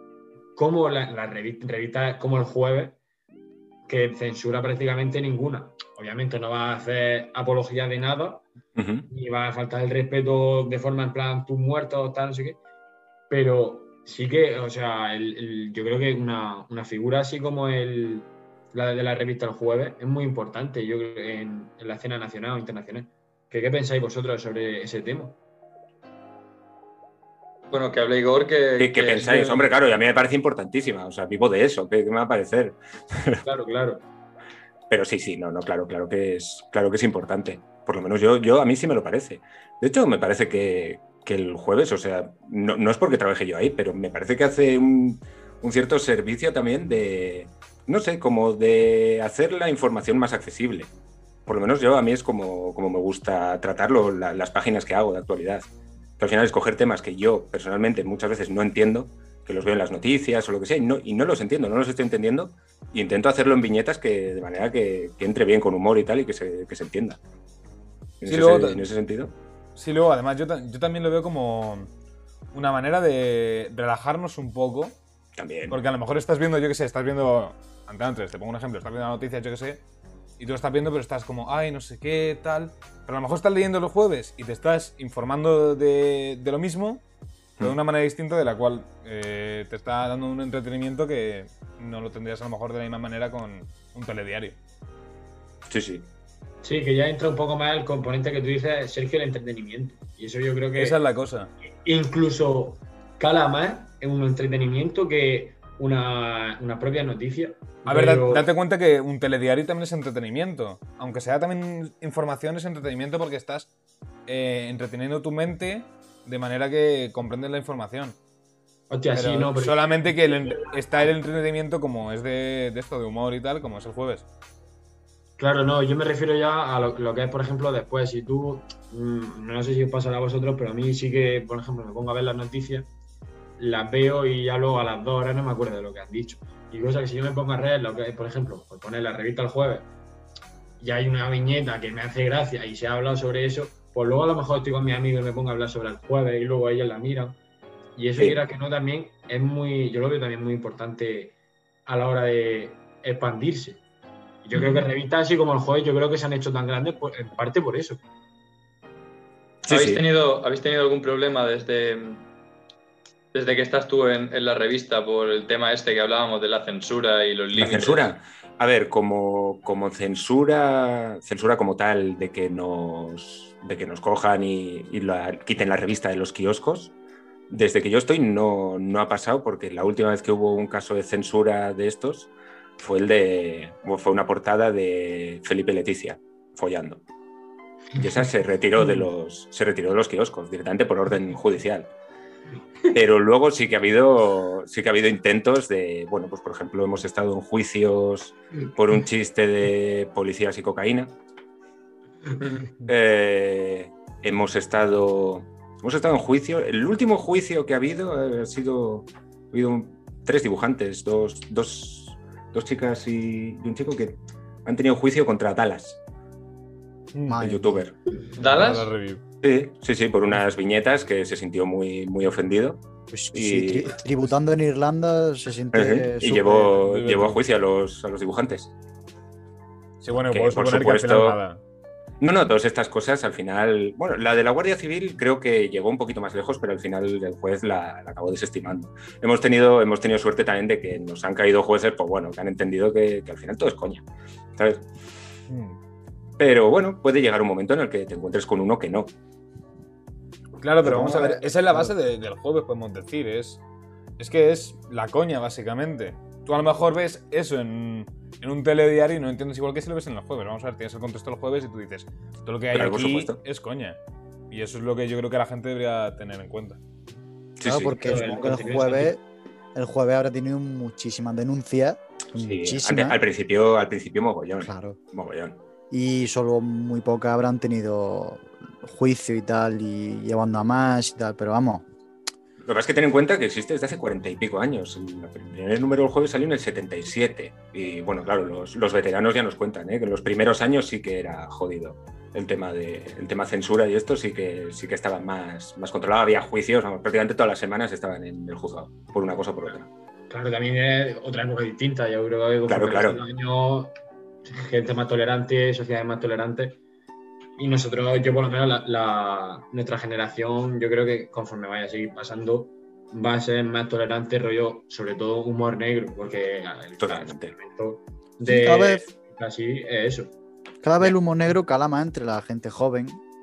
cómo la, la revi- revista, como el jueves, que censura prácticamente ninguna. Obviamente no va a hacer apología de nada, ni va a faltar el respeto de forma en plan, tú muerto, tal, no sé qué. Pero sí que, o sea, el- el- yo creo que una, una figura así como el, la de la revista El Jueves es muy importante, yo creo, en, en la escena nacional o internacional. ¿Qué, qué pensáis vosotros sobre ese tema? Bueno, que hable Igor, que... ¿Qué, qué que- pensáis? Hombre, claro, y a mí me parece importantísima. O sea, vivo de eso. ¿Qué, qué me va a parecer? Claro, claro. Pero sí, sí, no, no, claro, claro que es, claro que es importante. Por lo menos yo, yo a mí sí me lo parece. De hecho, me parece que, que el jueves, o sea, no, no es porque trabaje yo ahí, pero me parece que hace un, un cierto servicio también de, no sé, como de hacer la información más accesible. Por lo menos yo a mí es como, como me gusta tratarlo, la- las páginas que hago de actualidad. Que al final escoger temas que yo personalmente muchas veces no entiendo, que los veo en las noticias o lo que sea, y no, y no los entiendo, no los estoy entendiendo, y intento hacerlo en viñetas que de manera que, que entre bien con humor y tal y que se, que se entienda. En, Sí, ese, luego- en ese sentido. Sí, luego además yo, yo también lo veo como una manera de relajarnos un poco. También. Porque a lo mejor estás viendo, yo qué sé, estás viendo Antena 3, te pongo un ejemplo, estás viendo la noticia, yo qué sé, y tú lo estás viendo, pero estás como, ay, no sé qué, tal. Pero a lo mejor estás leyendo los jueves y te estás informando de, de lo mismo, pero de una manera distinta de la cual eh, te está dando un entretenimiento que no lo tendrías a lo mejor de la misma manera con un telediario. Sí, sí. Sí, que ya entra un poco más el componente que tú dices, Sergio, el entretenimiento. Y eso yo creo que Esa es la cosa. incluso cala más en un entretenimiento que una, una propia noticia. A ver, Pero- date cuenta que un telediario también es entretenimiento. Aunque sea también información, es entretenimiento porque estás eh, entreteniendo tu mente de manera que comprendes la información. Hostia, sí, no, pero solamente que el está el entretenimiento como es de, de esto, de humor y tal, como es el jueves. Claro, no, yo me refiero ya a lo, lo que es, por ejemplo, después. Si tú, mm, no sé si os pasará a vosotros, pero a mí sí que, por ejemplo, me pongo a ver las noticias, las veo y ya luego a las dos horas no me acuerdo de lo que han dicho. Y cosa que si yo me pongo a leer, lo que, por ejemplo, por poner la revista el jueves, y hay una viñeta que me hace gracia y se ha hablado sobre eso, pues luego a lo mejor estoy con mis amigos y me pongo a hablar sobre el jueves y luego ellos la miran. Y eso, Sí. quiera que no, también es muy, yo lo veo también muy importante a la hora de expandirse. Y Yo creo que revistas así como el jueves, yo creo que se han hecho tan grandes pues, en parte por eso. Sí, ¿Habéis, sí. Tenido, ¿Habéis tenido algún problema desde, desde que estás tú en, en la revista por el tema este que hablábamos de la censura y los La límites? censura. A ver, como, como censura, censura como tal, de que nos, de que nos cojan y, y la- quiten la revista de los kioscos, desde que yo estoy no, no ha pasado, porque la última vez que hubo un caso de censura de estos fue el de. fue una portada de Felipe Leticia, follando. Y esa se retiró de los, se retiró de los kioscos, directamente por orden judicial. Pero luego sí que ha habido, sí que ha habido intentos de, bueno, pues por ejemplo, hemos estado en juicios por un chiste de policías y cocaína. Eh, hemos estado, hemos estado en juicio. El último juicio que ha habido eh, ha sido, ha habido un- tres dibujantes, dos, dos, dos chicas y, y un chico que han tenido juicio contra Dallas, el youtuber. ¿Dallas? Sí, sí, sí, por unas viñetas que se sintió muy, muy ofendido. Pues, Y- sí, tri- tributando en Irlanda se siente. Y llevó, llevó a juicio a los, a los dibujantes. Sí, bueno, Que, por suponer que al supuesto- final nada. No, no, todas estas cosas al final. Bueno, la de la Guardia Civil creo que llegó un poquito más lejos, pero al final el juez la, la acabó desestimando. Hemos tenido, hemos tenido suerte también de que nos han caído jueces, pues bueno, que han entendido que, que al final todo es coña. ¿Sabes? Mm. Pero bueno, puede llegar un momento en el que te encuentres con uno que no. Claro, pero Pero vamos a ver, esa es la base de- del jueves, podemos decir. Es, es que es la coña, básicamente. Tú a lo mejor ves eso en, en un telediario y no entiendes igual que si lo ves en el jueves. Vamos a ver, tienes el contexto del jueves y tú dices, todo lo que hay Claro, aquí es coña. Y eso es lo que yo creo que la gente debería tener en cuenta. Sí, Claro, sí. porque supongo el que el contenido jueves, el jueves habrá tenido muchísimas denuncias. Sí, al, muchísimas. al principio, al principio mogollón. Claro. Mogollón. Y solo muy pocas habrán tenido juicio y tal, y llevando a más y tal. Pero vamos, Lo que pasa es que ten en cuenta que existe desde hace cuarenta y pico años. El primer número del jueves salió en el 77. Y bueno, claro, los, los veteranos ya nos cuentan, ¿eh? que en los primeros años sí que era jodido. El tema de el tema censura y esto sí que sí que estaba más, más controlado. Había juicios, vamos, prácticamente todas las semanas estaban en el juzgado, por una cosa o por otra. Claro, también es otra época distinta. Yo creo que Claro, claro. años, gente más tolerante, sociedades más tolerantes. Y nosotros, yo por lo menos, la, la- nuestra generación, yo creo que conforme vaya a seguir pasando, va a ser más tolerante, rollo, sobre todo humor negro, porque el Totalmente. elemento Sí, de cada vez- así es eso. cada vez el humor negro cala más entre la gente joven.